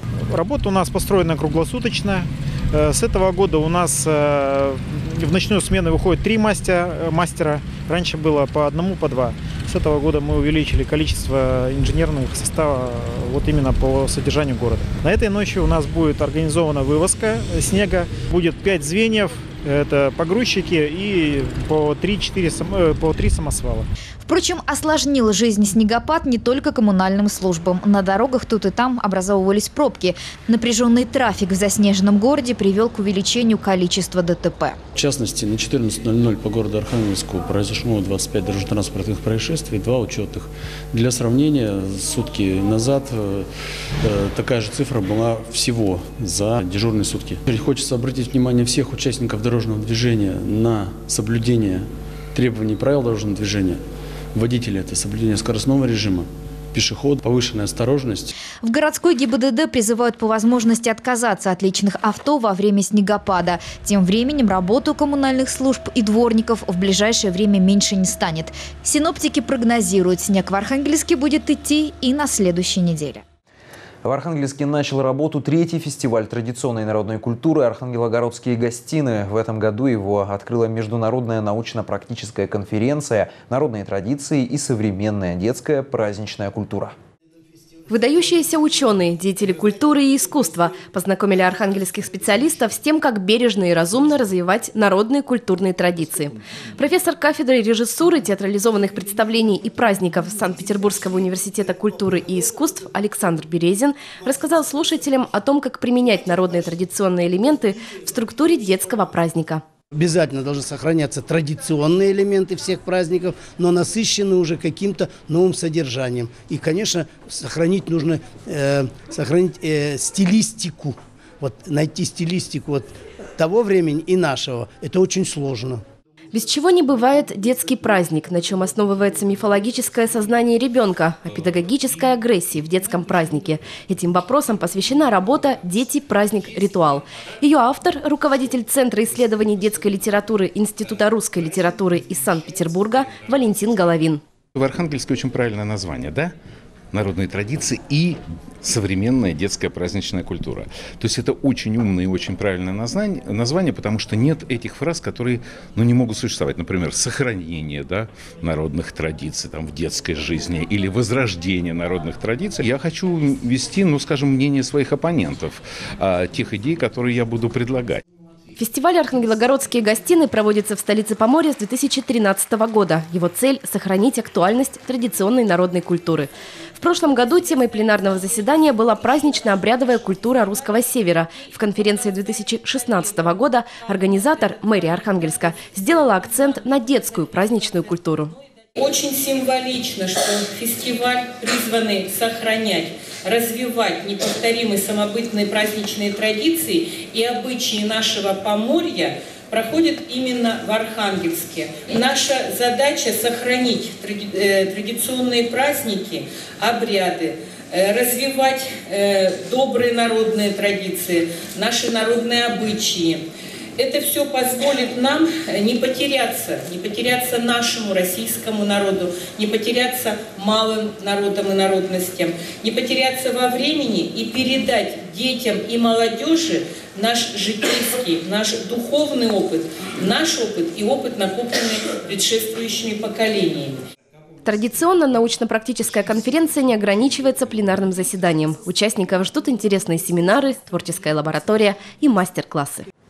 Работа у нас построена круглосуточно. Э, с этого года у нас э, в ночную смену выходит три мастера, э, мастера. Раньше было по одному, по два. С этого года мы увеличили количество инженерных состава вот именно по содержанию города. На этой ночи у нас будет организована вывозка снега. Будет пять звеньев, это погрузчики и по 3-4 по 3 самосвала. Впрочем, осложнил жизнь снегопад не только коммунальным службам. На дорогах тут и там образовывались пробки. Напряженный трафик в заснеженном городе привел к увеличению количества ДТП. В частности, на 14.00 по городу Архангельску произошло 25 дорожно-транспортных происшествий, два учетных. Для сравнения, сутки назад э, э, такая же цифра была всего за дежурные сутки. Хочется обратить внимание всех участников дорожного движения на соблюдение требований правил дорожного движения – водителя – это соблюдение скоростного режима, пешеход, повышенная осторожность. В городской ГИБДД призывают по возможности отказаться от личных авто во время снегопада. Тем временем работу коммунальных служб и дворников в ближайшее время меньше не станет. Синоптики прогнозируют, снег в Архангельске будет идти и на следующей неделе. В Архангельске начал работу третий фестиваль традиционной народной культуры «Архангелогородские гостины». В этом году его открыла международная научно-практическая конференция «Народные традиции и современная детская праздничная культура». Выдающиеся ученые, деятели культуры и искусства познакомили архангельских специалистов с тем, как бережно и разумно развивать народные культурные традиции. Профессор кафедры режиссуры, театрализованных представлений и праздников Санкт-Петербургского университета культуры и искусств Александр Березин рассказал слушателям о том, как применять народные традиционные элементы в структуре детского праздника. Обязательно должны сохраняться традиционные элементы всех праздников, но насыщены уже каким-то новым содержанием. И, конечно, сохранить нужно э, сохранить э, стилистику. Вот найти стилистику вот того времени и нашего. Это очень сложно. Без чего не бывает детский праздник, на чем основывается мифологическое сознание ребенка, а педагогическая агрессия в детском празднике. Этим вопросам посвящена работа «Дети. Праздник. Ритуал». Ее автор – руководитель Центра исследований детской литературы Института русской литературы из Санкт-Петербурга Валентин Головин. В Архангельске очень правильное название, да? Народные традиции и современная детская праздничная культура. То есть это очень умное и очень правильное название, потому что нет этих фраз, которые ну, не могут существовать. Например, сохранение да, народных традиций там, в детской жизни или возрождение народных традиций. Я хочу вести, ну, скажем, мнение своих оппонентов, а, тех идей, которые я буду предлагать. Фестиваль «Архангелогородские гостины» проводится в столице Поморья с 2013 года. Его цель – сохранить актуальность традиционной народной культуры. В прошлом году темой пленарного заседания была празднично-обрядовая культура русского севера. В конференции 2016 года организатор, мэрия Архангельска, сделала акцент на детскую праздничную культуру. Очень символично, что фестиваль призванный сохранять, развивать неповторимые самобытные праздничные традиции и обычаи нашего Поморья проходит именно в Архангельске. Наша задача сохранить э, традиционные праздники, обряды, э, развивать э, добрые народные традиции, наши народные обычаи – это все позволит нам не потеряться, не потеряться нашему российскому народу, не потеряться малым народам и народностям, не потеряться во времени и передать детям и молодежи наш житейский, наш духовный опыт, наш опыт и опыт, накопленный предшествующими поколениями. Традиционно научно-практическая конференция не ограничивается пленарным заседанием. Участников ждут интересные семинары, творческая лаборатория и мастер-классы.